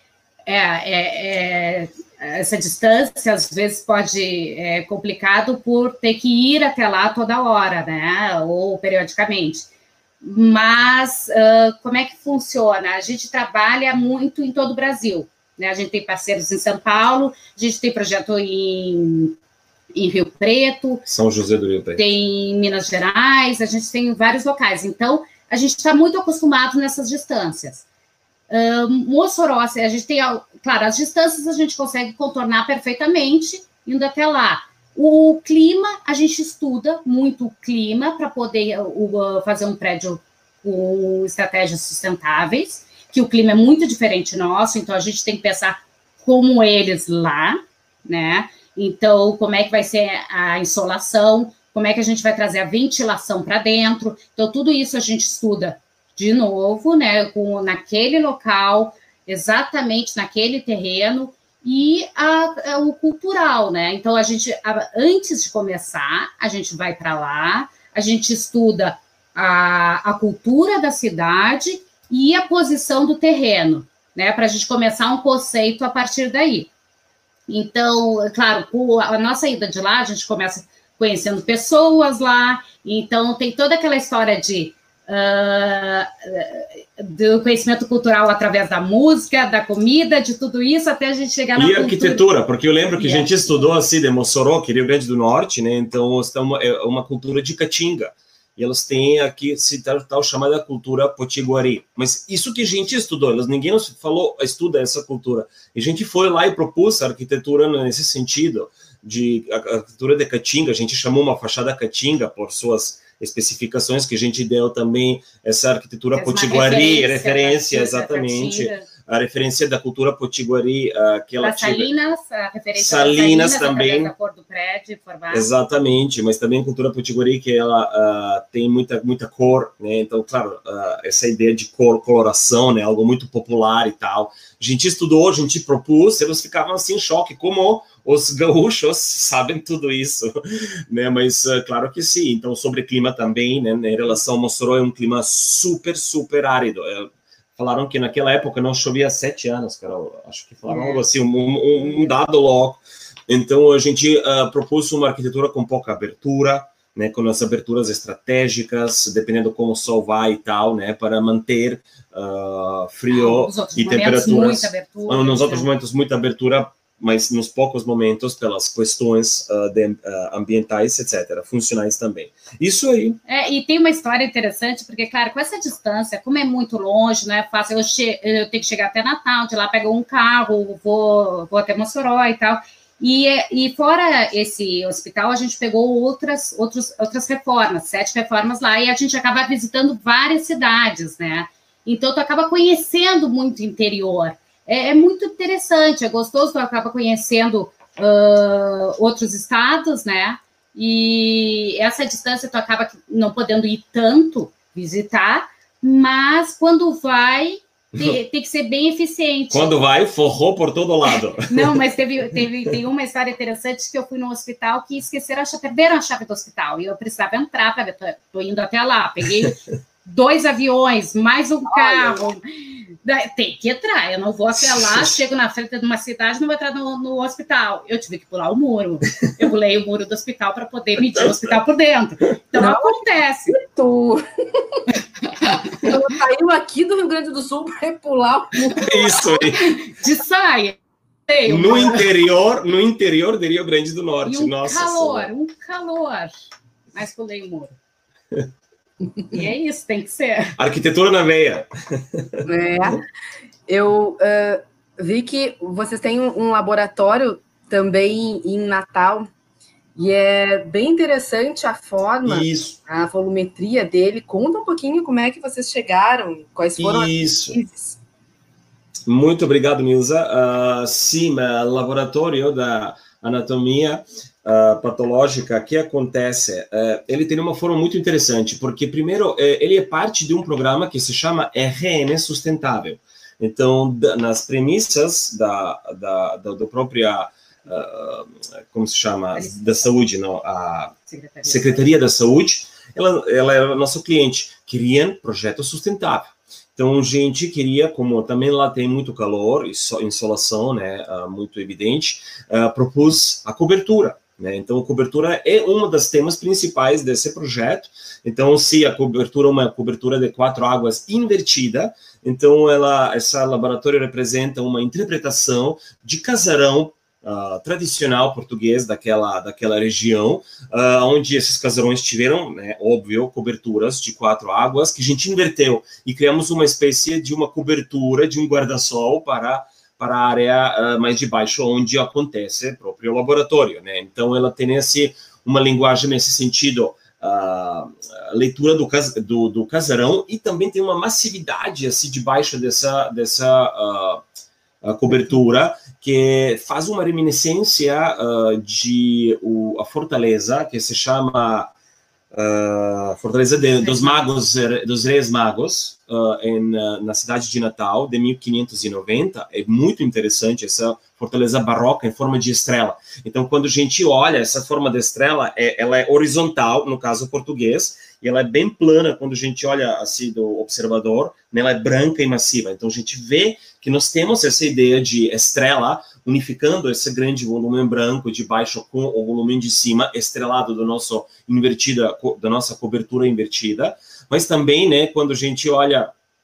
É, é, é essa distância às vezes pode é complicado por ter que ir até lá toda hora, né? Ou periodicamente. Mas uh, como é que funciona? A gente trabalha muito em todo o Brasil. Né? A gente tem parceiros em São Paulo, a gente tem projeto em, em Rio Preto. São José do Rio Preto. Tem em Minas Gerais, a gente tem vários locais. Então, a gente está muito acostumado nessas distâncias. Uh, Mossoró, a gente tem, claro, as distâncias a gente consegue contornar perfeitamente indo até lá. O clima, a gente estuda muito o clima para poder uh, fazer um prédio com estratégias sustentáveis, que o clima é muito diferente nosso, então a gente tem que pensar como eles lá, né? Então, como é que vai ser a insolação, como é que a gente vai trazer a ventilação para dentro. Então, tudo isso a gente estuda de novo, né? Com, naquele local, exatamente naquele terreno, e a, a, o cultural, né? Então, a gente, a, antes de começar, a gente vai para lá, a gente estuda a, a cultura da cidade e a posição do terreno, né? Para a gente começar um conceito a partir daí. Então, claro, a nossa ida de lá, a gente começa conhecendo pessoas lá, então tem toda aquela história de uh, do conhecimento cultural através da música, da comida, de tudo isso, até a gente chegar na E arquitetura, porque eu lembro que a gente estudou assim de Mossoró, que é Rio Grande do Norte, né? Então, é uma cultura de caatinga. E elas têm aqui se tal, tal chamada cultura potiguari. Mas isso que a gente estudou, elas, ninguém nos falou, estuda essa cultura. E a gente foi lá e propôs a arquitetura nesse sentido, de a arquitetura de caatinga, a gente chamou uma fachada caatinga por suas especificações que a gente deu também, essa arquitetura potiguari, referência, referência exatamente. A referência da cultura potiguari uh, que ela das Salinas, a referência Salinas, Salinas também. da cor do prédio formado. Exatamente, mas também cultura potiguari que ela uh, tem muita muita cor, né? Então, claro, uh, essa ideia de cor, coloração, né? Algo muito popular e tal. A gente estudou, a gente propôs, eles ficavam assim em choque, como os gaúchos sabem tudo isso, né? Mas claro que sim. Então, sobre clima também, né? Em relação ao Mossoró, é um clima super, super árido. É, falaram que naquela época não chovia sete anos, Carol. Acho que falaram algo assim, um, um, dado logo. Então, a gente uh, propôs uma arquitetura com pouca abertura, né, com as aberturas estratégicas, dependendo como o sol vai e tal, né, para manter uh, frio Nos outros e momentos, temperaturas. muita abertura. Nos outros né? momentos, muita abertura, mas nos poucos momentos, pelas questões uh, de, uh, ambientais, etc., funcionais também. Isso aí. É, e tem uma história interessante, porque, claro, com essa distância, como é muito longe, não é fácil, eu, che eu tenho que chegar até Natal, de lá pego um carro, vou, vou até Mossoró e tal. E, e fora esse hospital, a gente pegou outras, outros, outras reformas, sete reformas lá, e a gente acaba visitando várias cidades, né? Então, tu acaba conhecendo muito o interior. É, é muito interessante, é gostoso, tu acaba conhecendo uh, outros estados, né? E essa distância tu acaba não podendo ir tanto visitar, mas quando vai, tem, tem que ser bem eficiente. Quando vai, forrou por todo lado. Não, mas teve, teve tem uma história interessante que eu fui no hospital que esqueceram a chave, perderam a chave do hospital e eu precisava entrar para ver, tô, tô indo até lá, peguei dois aviões, mais um carro. Tem que entrar, eu não vou até lá, chego na frente de uma cidade, não vou entrar no, no hospital. Eu tive que pular o muro. Eu pulei o muro do hospital para poder medir o hospital por dentro. Então Não. acontece. Tu. Ela saiu aqui do Rio Grande do Sul para pular o muro. Isso aí. De saia. No interior, no interior do Rio Grande do Norte. E um Nossa calor, Senhora. um calor. Mas pulei o muro. E é isso, tem que ser. Arquitetura na veia. É. Eu ah, vi que vocês têm um, laboratório também em Natal. E é bem interessante a forma, Isso, a volumetria dele. Conta um pouquinho como é que vocês chegaram, quais foram as isso. pesquisas. Muito obrigado, Nilza. Ah, sim, o laboratório da anatomia ah, patológica que acontece, eh, ele tem uma forma muito interessante, porque primeiro eh, ele é parte de um programa que se chama RN Sustentável. Então, da- nas premissas da, da, da, do própria, ah, como se chama, da saúde, não, a Secretaria. Secretaria da Saúde, ela, ela era nosso cliente, queriam projeto sustentável. Então, gente queria, como também lá tem muito calor e so- insolação, né, ah, muito evidente, ah, propus a cobertura. Né? Então, cobertura é uma das temas principais desse projeto. Então, se a cobertura é uma cobertura de quatro águas invertida, então ela, essa laboratório representa uma interpretação de casarão ah, tradicional português daquela, daquela região, ah, onde esses casarões tiveram, né, óbvio, coberturas de quatro águas, que a gente inverteu e criamos uma espécie de uma cobertura, de um guarda-sol para, para a área ah, mais de baixo, onde acontece o próprio laboratório. Né? Então, ela tem esse, uma linguagem nesse sentido, a leitura do, do, do casarão e também tem uma massividade assim debaixo dessa, dessa a cobertura que faz uma reminiscência ah, de o, a fortaleza que se chama ah, Fortaleza de- dos Magos, eh, dos Reis Magos, ah, em, ah, na cidade de Natal, de 1590. É muito interessante essa fortaleza barroca em forma de estrela. Então, quando a gente olha essa forma de estrela, é- ela é horizontal, no caso português, e ela é bem plana quando a gente olha assim do observador, né? ela é branca e massiva. Então, a gente vê que nós temos essa ideia de estrela unificando esse grande volume branco de baixo com o volume de cima estrelado do nosso invertida da nossa cobertura invertida, mas também, né, quando a gente olha